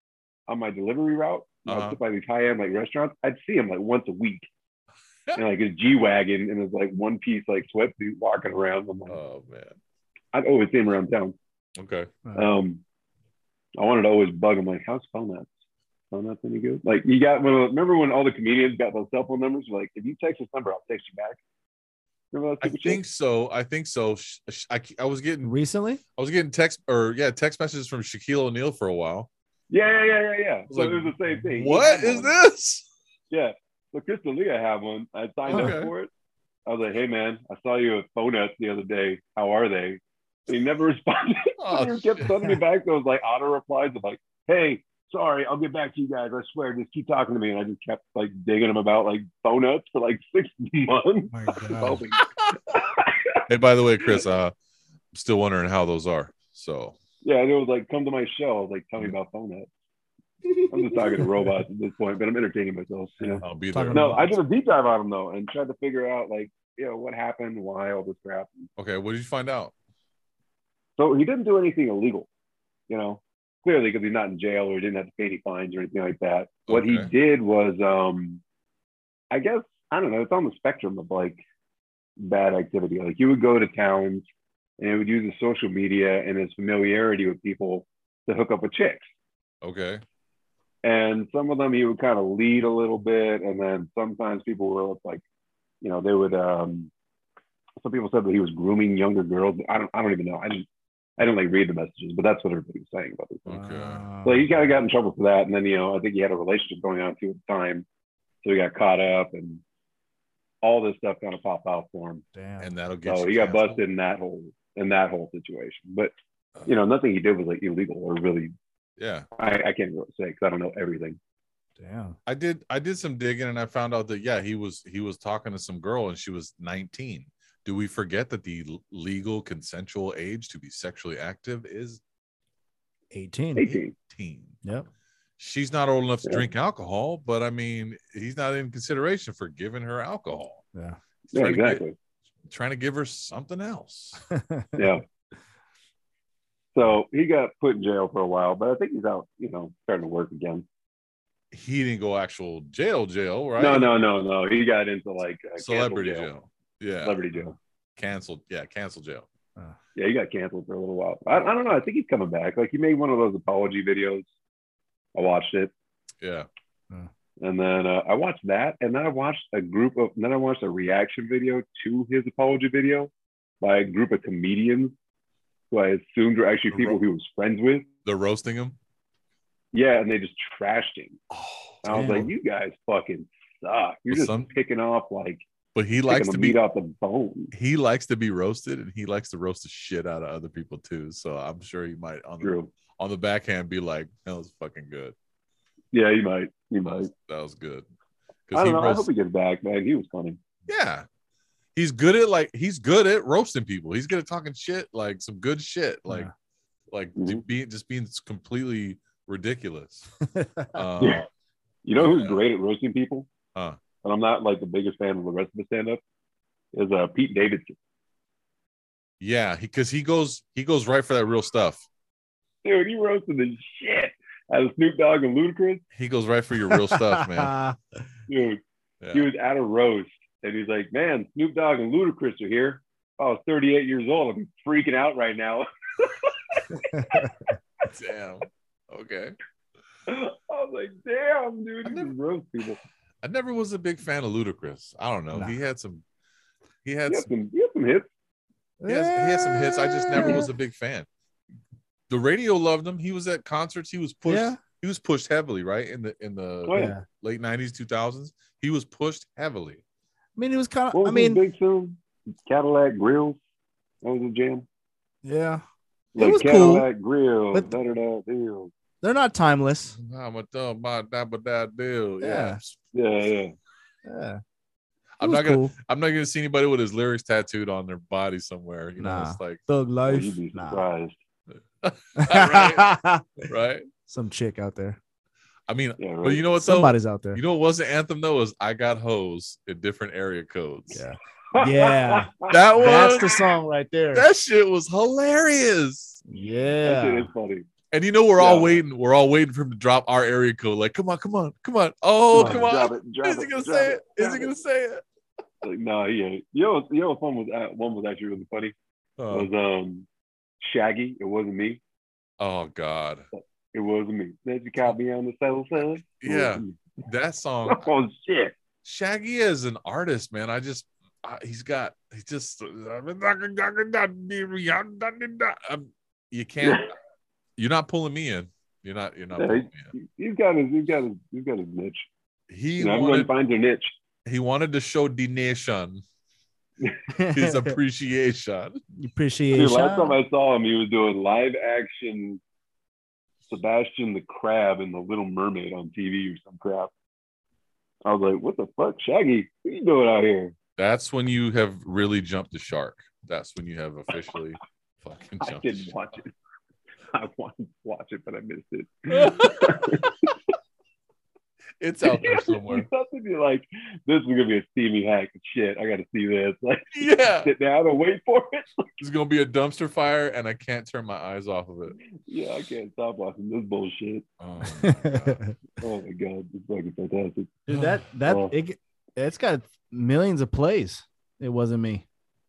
on my delivery route. You know, Uh-huh. I'd sit by these high end like restaurants. I'd see him like once a week, and like his G wagon and his like one piece like sweat suit walking around. I'm like, Oh man. I'd always see him around town. Okay. Um, I wanted to always bug him like, how's phone nuts? Phone nuts any good? Like you got when remember when all the comedians got those cell phone numbers? Like if you text this number, I'll text you back. Remember that I stupid shit? think so. I think so. Sh- sh- I, I was getting Recently? I was getting text or yeah text messages from Shaquille O'Neal for a while. Yeah, yeah, yeah, yeah, yeah. was So like, it was the same thing. He What had is one. this? Yeah. So Crystal Leah had one. I signed Okay. up for it. I was like, hey man, I saw you at phone nuts the other day. How are they? And he never responded. Oh, he kept shit. sending me back those like auto replies of like, hey, sorry, I'll get back to you guys. I swear, just keep talking to me. And I just kept like digging him about like phone nuts for like six months. My Oh, Hoping- Hey, by the way, Chris, uh, I'm still wondering how those are. So yeah, and it was like, come to my show. I was like, tell me about phone nuts. I'm just talking to robots at this point, but I'm entertaining myself. You know? I'll be Talking there. about- No, I did a deep dive on them though and tried to figure out like, you know, what happened, why all this crap. Okay, what did you find out? So he didn't do anything illegal, you know, clearly because he's not in jail or he didn't have to pay any fines or anything like that. What he Okay. did was, um, I guess, I don't know, it's on the spectrum of like bad activity. Like he would go to towns and he would use his social media and his familiarity with people to hook up with chicks. Okay, And some of them he would kind of lead a little bit. And then sometimes people were like, you know, they would, um, some people said that he was grooming younger girls. I don't, I don't even know. I didn't, I didn't like read the messages, but that's what everybody was saying about this. Okay. So he kind of got in trouble for that. And then, you know, I think he had a relationship going on too at the time. So he got caught up and all this stuff kind of popped out for him. Damn. and that'll get. So you Oh, he got canceled. busted in that whole, in that whole situation. But, you know, nothing he did was like illegal or really, Yeah, I, I can't really say because I don't know everything. Damn. I did. I did some digging, and I found out that yeah, he was he was talking to some girl, and she was 19. Do we forget that the l- legal consensual age to be sexually active is 18. 18. 18? Yep. She's not old enough to Yeah. drink alcohol, but I mean, he's not in consideration for giving her alcohol. Yeah. He's Yeah, trying to get- exactly. trying to give her something else. yeah. So he got put in jail for a while, but I think he's out, you know, starting to work again. he didn't go actual jail jail, right? No, no, no, no. He got into like uh, cancel Celebrity jail. Yeah. Celebrity jail. Canceled. Yeah, canceled jail. Yeah, he got canceled for a little while. I, I don't know. I think he's coming back. Like he made one of those apology videos. I watched it, Yeah. and then uh, I watched that, and then I watched a group of. Then I watched a reaction video to his apology video by a group of comedians who I assumed were actually Oh, people he was friends with. They're roasting him. Yeah, and they just trashed him. Oh, I was Damn. like, you guys fucking suck. You're Well, just some- picking off like but he picking likes the to meat be off the bone. he likes to be roasted and he likes to roast the shit out of other people too. So I'm sure he might on the True. on the backhand be like, that was fucking good. Yeah, you might. That You might. was, that was good. I Because he don't know. I roasts, hope he gets back, man. He was funny. yeah. He's good at like he's good at roasting people. He's good at talking shit, like some good shit. Like Yeah. like Mhm. being just being completely ridiculous. Um, Yeah. You know who's Yeah. Uh. great at roasting people? Huh. And I'm not like the biggest fan of the rest of the stand up, is uh, Pete Davidson. Yeah, because he, goes he goes right for that real stuff. Dude, he roasted the shit out of Snoop Dogg and Ludacris. He goes right for your real stuff, man. Dude, Yeah. he was at a roast and he's like, man, Snoop Dogg and Ludacris are here. If I was 38 years old. I'm freaking out right now. Damn. Okay. I was like, damn, dude, I you never- can roast people. I never was a big fan of Ludacris. I don't know. Nah. He had some. He had He had some. some, he had some hits. He, has, he had some hits. I just never was a big fan. The radio loved him. He was at concerts. He was pushed. Yeah. He was pushed heavily, right in the in the Oh, yeah. Yeah. late nineties, two thousands. He was pushed heavily. I mean, it was kind What of, was I mean, his big film? Cadillac Grill. That was a jam. yeah. It Like was cool, Cadillac Grill. but- da, da, da, deal. They're not timeless. I'm a dumb, my, that, but that deal. Yeah. Yeah. Yeah, yeah. Yeah. It I'm was not gonna. cool. I'm not gonna see anybody with his lyrics tattooed on their body somewhere. You know, Nah. it's like Thug Well, life. Oh, you'd be Nah. surprised. Right. right. Some chick out there. I mean, Yeah, right. but you know what's Oh, so Somebody's out there. you know what was the anthem though is I got hoes in different area codes. Yeah. Yeah. That was That's the song right there. that shit was hilarious. That shit Yeah. is funny. And you know we're all Yeah. waiting, we're all waiting for him to drop our area code. Like, come on, come on, come on. Oh, come on. Drop it, drop Is he it, gonna drop say it? Is drop he gonna say it? Like, nah, he ain't. You know, you know, one was uh, one was actually really funny. Oh, Was um, Shaggy. It wasn't me. oh God, It wasn't me. Did you caught me on the saddle, saddle? yeah, that song. Oh shit. Shaggy is an artist, man. I just I, he's got he just I'm- you can't you're not pulling me in. You're not you're not Yeah, pulling me in. He- He's got his. He's got his. He's got his niche. He You know, everyone wanted finds their niche. he wanted to show the nation his appreciation. appreciation. Dude, last time I saw him, he was doing live action Sebastian the Crab and the Little Mermaid on TV or some crap. I was like, what the fuck, Shaggy? What you doing out here? That's when you have really jumped the shark. That's when you have officially fucking I jumped. the didn't shark. watch it. I wanted to watch it, but I missed it. It's out there somewhere. You'd have to be like, this is gonna be a steamy hack. Shit, I gotta see this. Like, Yeah, sit down and wait for it. it's gonna be a dumpster fire, and I can't turn my eyes off of it. yeah, I can't stop watching this bullshit. Oh, my God. Oh my god, it's fucking fantastic. Dude, that that Oh. it, it's got millions of plays. It wasn't me.